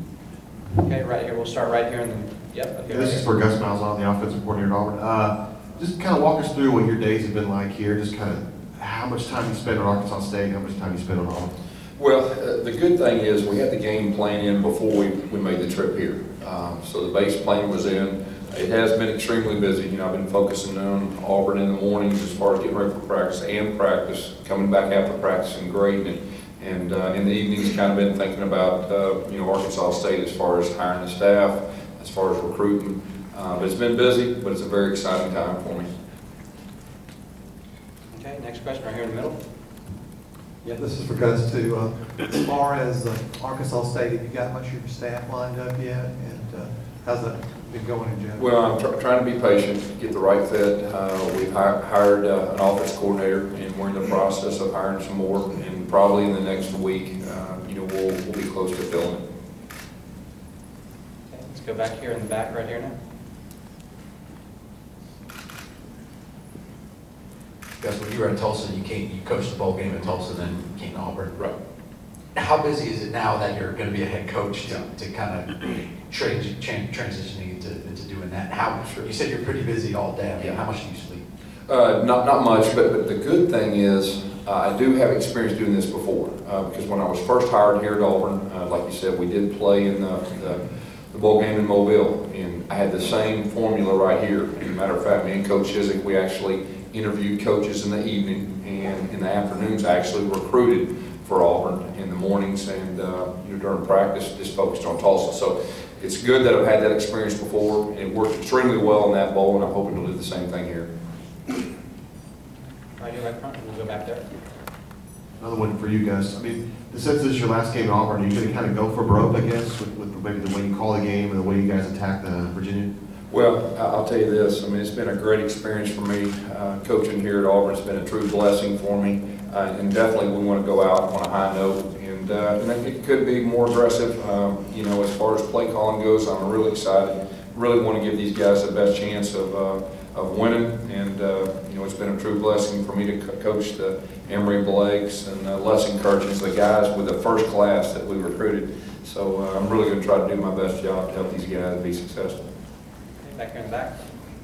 Okay, right here, we'll start right here in the, yep. okay, right This is for Gus Malzahn, the offensive coordinator at Auburn. Uh, Just kind of walk us through what your days have been like here, just kind of how much time you spend at Arkansas State, how much time you spend on Auburn. Well, uh, the good thing is, we had the game plan in before we, we made the trip here. Um, So the base plan was in. It has been extremely busy, you know, I've been focusing on Auburn in the mornings as far as getting ready for practice and practice, coming back after practice and grading. And uh, in the evenings, kind of been thinking about, uh, you know, Arkansas State as far as hiring the staff, as far as recruiting. Uh, But it's been busy, but it's a very exciting time for me. Okay, next question, right here in the middle. Yeah, this is for Gus too. Uh, As far as uh, Arkansas State, have you got much of your staff lined up yet? And uh, how's that been going in general? Well, I'm tr- trying to be patient, get the right fit. Uh, We've hi- hired uh, an office coordinator, and we're in the process of hiring some more, and probably in the next week, uh, you know, we'll, we'll be close to filling. Okay, let's go back here in the back, right here now. Gus, when you were at Tulsa, you came, you coached the bowl game at Tulsa, then came to Auburn. Right. How busy is it now that you're going to be a head coach to, Yeah. to kind of transi- tran- transitioning into, into doing that? How, Sure. you said you're pretty busy all day. I mean, Yeah. how much do you sleep? Uh, Not, not much, but, but the good thing is, uh, I do have experience doing this before. uh, Because when I was first hired here at Auburn, uh, like you said, we did play in the, the- the bowl game in Mobile. And I had the same formula right here. As a matter of fact, me and Coach Chizik, we actually interviewed coaches in the evening. And in the afternoons, I actually recruited for Auburn in the mornings and, uh, you know, during practice, just focused on Tulsa. So it's good that I've had that experience before. and It worked extremely well in that bowl, and I'm hoping to do the same thing here. Right here, right front, we'll go back there. Another one for you guys. I mean, since this is your last game at Auburn, are you going to kind of go for broke, I guess, with, with maybe the way you call the game and the way you guys attack the Virginia? Well, I'll tell you this, I mean, it's been a great experience for me, uh, coaching here at Auburn, it's been a true blessing for me, uh, and definitely we want to go out on a high note, and, uh, and it could be more aggressive, um, you know, as far as play calling goes, I'm really excited, really want to give these guys the best chance of, uh, of winning, and, uh, you know, it's been a true blessing for me to co- coach the Emory Blakes and uh, Lutzenkirchens, the guys with the first class that we recruited, so uh, I'm really going to try to do my best job to help these guys be successful.